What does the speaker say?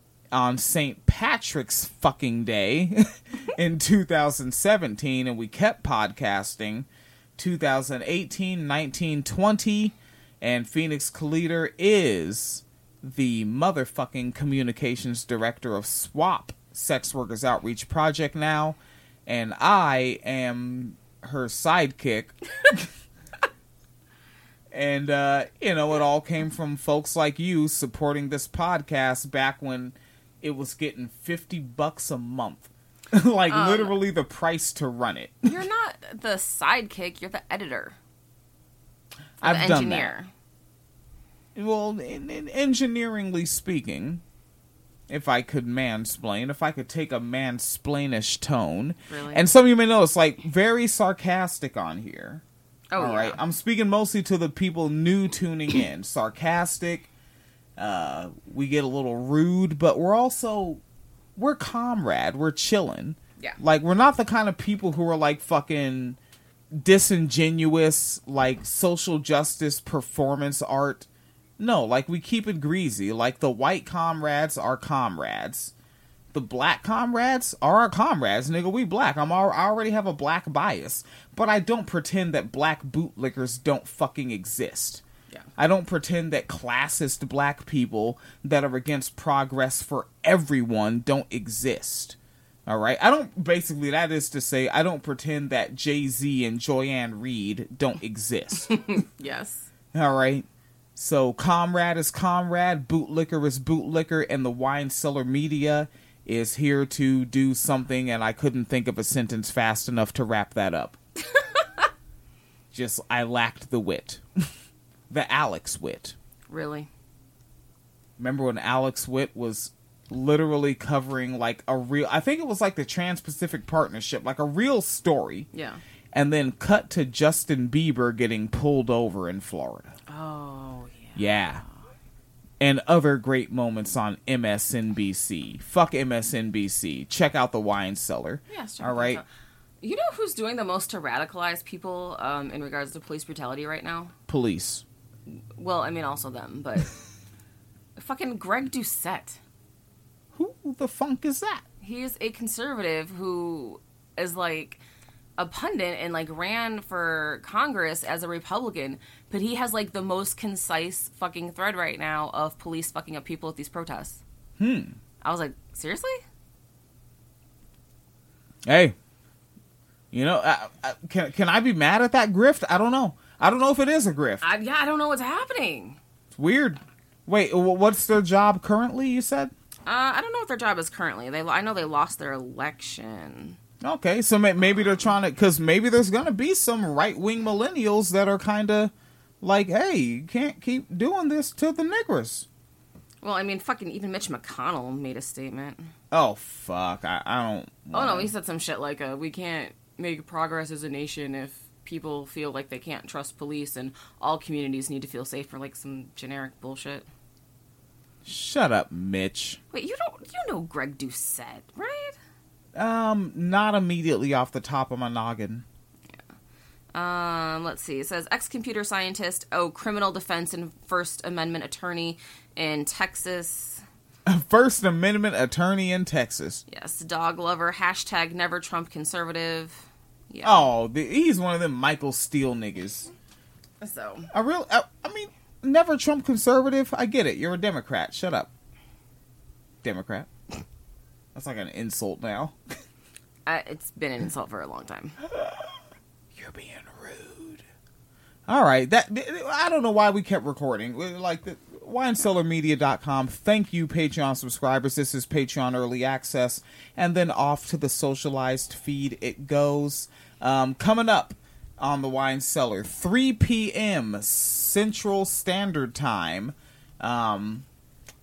on St. Patrick's fucking day in 2017 and we kept podcasting 2018, 19, 20 and Phoenix Kaliter is the motherfucking communications director of SWAP Sex Workers Outreach Project now and I am her sidekick. and uh, you know, it all came from folks like you supporting this podcast back when it was getting fifty bucks a month, like Um, literally the price to run it. You're not the sidekick. You're the editor. I've the done engineer. that. Well, in, in engineeringly speaking, if I could mansplain, if I could take a mansplainish tone, Really? and some of you may notice, like very sarcastic on here. Oh, yeah. I'm speaking mostly to the people new tuning in. Sarcastic. Uh, we get a little rude, but we're also we're comrade. We're chilling. Yeah. Like we're not the kind of people who are like fucking disingenuous, like social justice performance art. No, like we keep it greasy. Like the white comrades are comrades. The black comrades are our comrades, nigga. We black. I'm al- I already have a black bias, but I don't pretend that black bootlickers don't fucking exist. Yeah. I don't pretend that classist black people that are against progress for everyone don't exist. All right. I don't basically that is to say I don't pretend that Jay Z and Joyanne Reed don't exist. Yes. All right. So comrade is comrade, bootlicker is bootlicker, and the wine cellar media is here to do something, and I couldn't think of a sentence fast enough to wrap that up. Just I lacked the wit. the Alex wit. Really. Remember when Alex Witt was literally covering like a real I think it was like the Trans Pacific Partnership, like a real story. Yeah. And then cut to Justin Bieber getting pulled over in Florida. Oh yeah. Yeah. And other great moments on MSNBC. Fuck MSNBC. Check out the wine cellar. Yeah, sure. All right. You know who's doing the most to radicalize people um, in regards to police brutality right now? Police. Well, I mean, also them, but fucking Greg Doucette. Who the funk is that? He is a conservative who is like a pundit and like ran for Congress as a Republican, but he has like the most concise fucking thread right now of police fucking up people at these protests. Hmm. I was like, seriously? Hey, you know, I, I, can can I be mad at that grift? I don't know. I don't know if it is a grift. I, yeah, I don't know what's happening. It's weird. Wait, wh- what's their job currently? You said. Uh, I don't know what their job is currently. They, I know they lost their election. Okay, so may- maybe they're trying to, because maybe there's gonna be some right wing millennials that are kind of like, hey, you can't keep doing this to the niggers. Well, I mean, fucking even Mitch McConnell made a statement. Oh fuck, I, I don't. Oh no, he said some shit like, uh, "We can't make progress as a nation if people feel like they can't trust police, and all communities need to feel safe." Or like some generic bullshit. Shut up, Mitch. Wait, you don't you know Greg Doucette, right? Um, not immediately off the top of my noggin. Um, let's see. It says ex computer scientist, oh, criminal defense and First Amendment attorney in Texas. First Amendment attorney in Texas. Yes, dog lover. Hashtag never Trump conservative. Yeah. Oh, the, he's one of them Michael Steele niggas. So I real, I, I mean, never Trump conservative. I get it. You're a Democrat. Shut up, Democrat. That's like an insult now. I, uh, it's been an insult for a long time. You're being rude. All right, that I don't know why we kept recording. Like the winecellarmedia.com. Thank you, Patreon subscribers. This is Patreon early access, and then off to the socialized feed it goes. Um, coming up on the wine cellar, 3 p.m. Central Standard Time. Um,